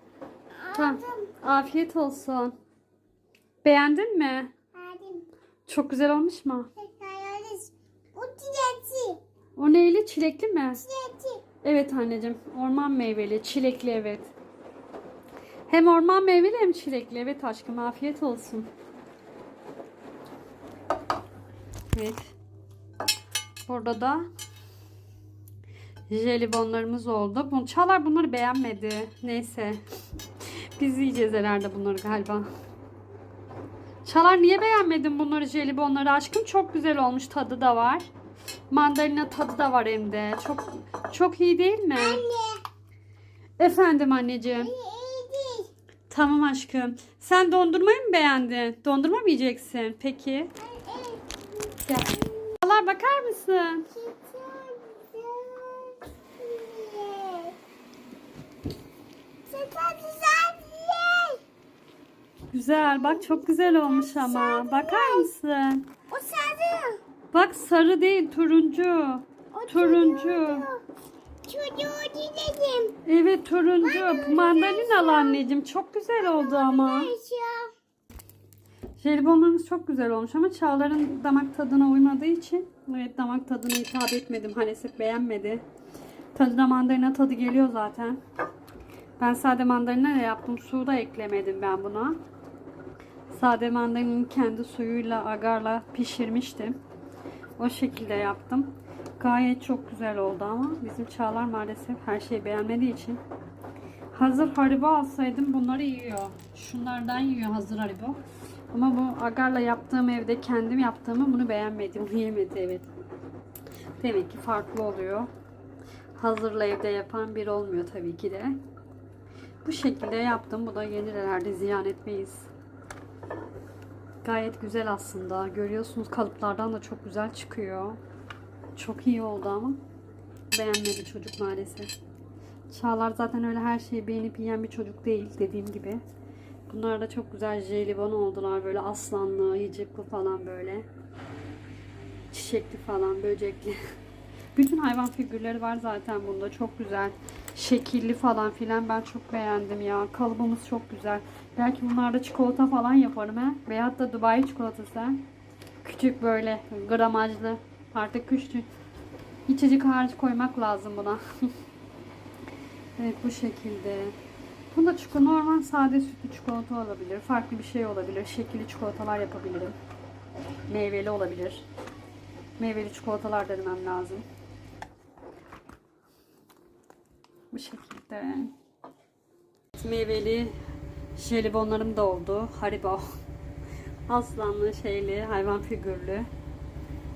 Tamam. Afiyet olsun. Beğendin mi? Çok güzel olmuş mu? O neyli? Çilekli mi? Evet anneciğim. Orman meyveli. Çilekli evet. Hem orman meyveli hem çilekli. Evet aşkım afiyet olsun. Evet. Burada da jelibonlarımız oldu. Bu, Çağlar bunları beğenmedi. Neyse. Biz yiyeceğiz herhalde bunları galiba. Çağlar niye beğenmedin bunları jelibonları aşkım? Çok güzel olmuş. Tadı da var. Mandalina tadı da var hem de. Çok çok iyi değil mi? Efendim anneciğim. Tamam aşkım. Sen dondurmayı mı beğendin? Dondurma mı yiyeceksin? Peki. Gel. Çağlar bakar mısın? Güzel. Bak çok güzel olmuş ama. Bakar mısın? O sarı. Bak sarı değil turuncu. O Turuncu. Çocuğu diledim. Evet turuncu. Mandalinalı anneciğim. Çok güzel oldu ama. Jelibonlarımız çok güzel olmuş ama Çağlar'ın damak tadına uymadığı için evet damak tadına hitap etmedim. Maalesef beğenmedi. Tadı da mandalina tadı geliyor zaten. Ben sade mandalina yaptım. Su da eklemedim ben buna. Sade mandalina'nın kendi suyuyla agarla pişirmiştim. O şekilde yaptım. Gayet çok güzel oldu ama bizim Çağlar maalesef her şeyi beğenmediği için Hazır haribo alsaydım bunları yiyor. Şunlardan yiyor hazır haribo. Ama bu agarla yaptığım evde kendim yaptığımı bunu beğenmedi. Bunu yemedi evet. Demek ki farklı oluyor. Hazırla evde yapan bir olmuyor tabii ki de. Bu şekilde yaptım. Bu da yenir herhalde ziyan etmeyiz. Gayet güzel aslında. Görüyorsunuz kalıplardan da çok güzel çıkıyor. Çok iyi oldu ama beğenmedi çocuk maalesef. Çağlar zaten öyle her şeyi beğenip yiyen bir çocuk değil dediğim gibi. Bunlar da çok güzel jelibon oldular böyle aslanlı, yiyecekli falan böyle. Çiçekli falan, böcekli. Bütün hayvan figürleri var zaten bunda. Çok güzel. Şekilli falan filan ben çok beğendim ya. Kalıbımız çok güzel. Belki bunlarda çikolata falan yaparım ha. Veyahut da Dubai çikolatası. Küçük böyle gramajlı. Artık küçük. İçecek hariç koymak lazım buna. Evet bu şekilde. Bunda çikolata normal sade sütlü çikolata olabilir. Farklı bir şey olabilir. Şekilli çikolatalar yapabilirim. Meyveli olabilir. Meyveli çikolatalar denemem lazım. Bu şekilde. Meyveli jelibonlarım da oldu. Haribo. Aslanlı şeyli, hayvan figürlü.